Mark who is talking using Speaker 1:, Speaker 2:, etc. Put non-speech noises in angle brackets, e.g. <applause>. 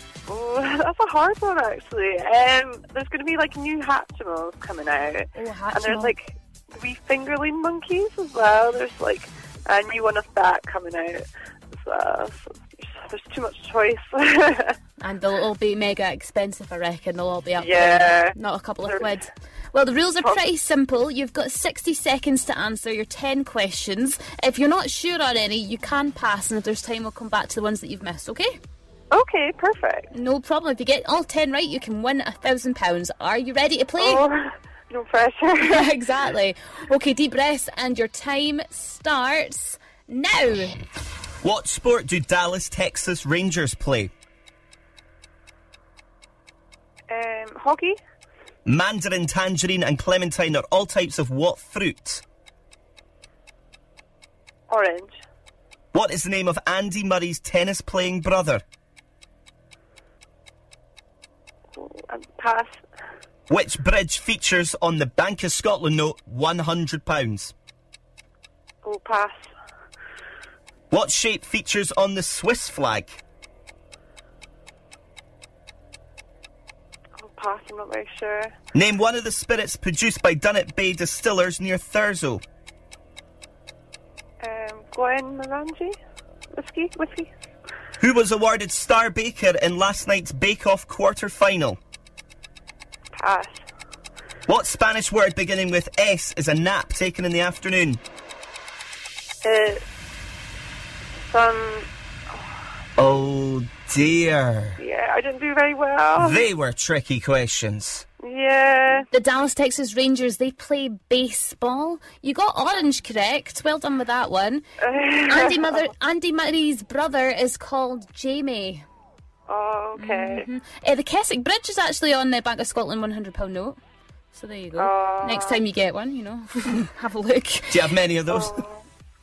Speaker 1: Oh, <laughs> that's a hard one actually. Um, there's going to be like new Hatchimals coming out, and there's like wee fingerling monkeys as well. There's like a new one of that coming out as well. So there's, there's too much choice.
Speaker 2: <laughs>
Speaker 1: <laughs>
Speaker 2: and they'll all be mega expensive, I reckon. They'll all be up
Speaker 1: Yeah.
Speaker 2: there. Not a couple of quid. Well, the rules are pretty simple. You've got 60 seconds to answer your 10 questions. If you're not sure on any, you can pass, and if there's time, we'll come back to the ones that you've missed, okay?
Speaker 1: okay, perfect.
Speaker 2: No problem. If you get all 10 right, you can win a £1,000. Are you ready to play?
Speaker 1: Oh, <laughs> no pressure.
Speaker 2: <laughs>
Speaker 1: <laughs>
Speaker 2: exactly. Okay, deep breaths, and your time starts now.
Speaker 3: What sport do Dallas, Texas Rangers play?
Speaker 1: um, hockey,
Speaker 3: Mandarin, tangerine, and clementine are all types of what fruit?
Speaker 1: orange,
Speaker 3: What is the name of Andy Murray's tennis playing brother?
Speaker 1: Oh, um, pass,
Speaker 3: Which bridge features on the Bank of Scotland note £100?
Speaker 1: oh pass,
Speaker 3: What shape features on the Swiss flag?
Speaker 1: oh pass. I'm not very sure.
Speaker 3: Name one of the spirits produced by Dunnet Bay Distillers near Thurso.
Speaker 1: Um, Glen Morangi, whiskey, whiskey.
Speaker 3: Who was awarded Star Baker in last night's Bake Off quarter final?
Speaker 1: Pass.
Speaker 3: What Spanish word beginning with S is a nap taken in the afternoon?
Speaker 1: Uh, sun.
Speaker 3: Oh dear.
Speaker 1: Yeah, I didn't do very well.
Speaker 3: They were tricky questions.
Speaker 1: yeah. <laughs>
Speaker 2: The Dallas Texas Rangers, they play baseball. You got orange correct. Well done with that one. Andy Mother Andy Murray's brother is called Jamie.
Speaker 1: Oh, okay.
Speaker 2: Uh, the Keswick Bridge is actually on the Bank of Scotland £100 note. So there you go. Next time you get one, you know, <laughs> have a look.
Speaker 3: Do you have many of those?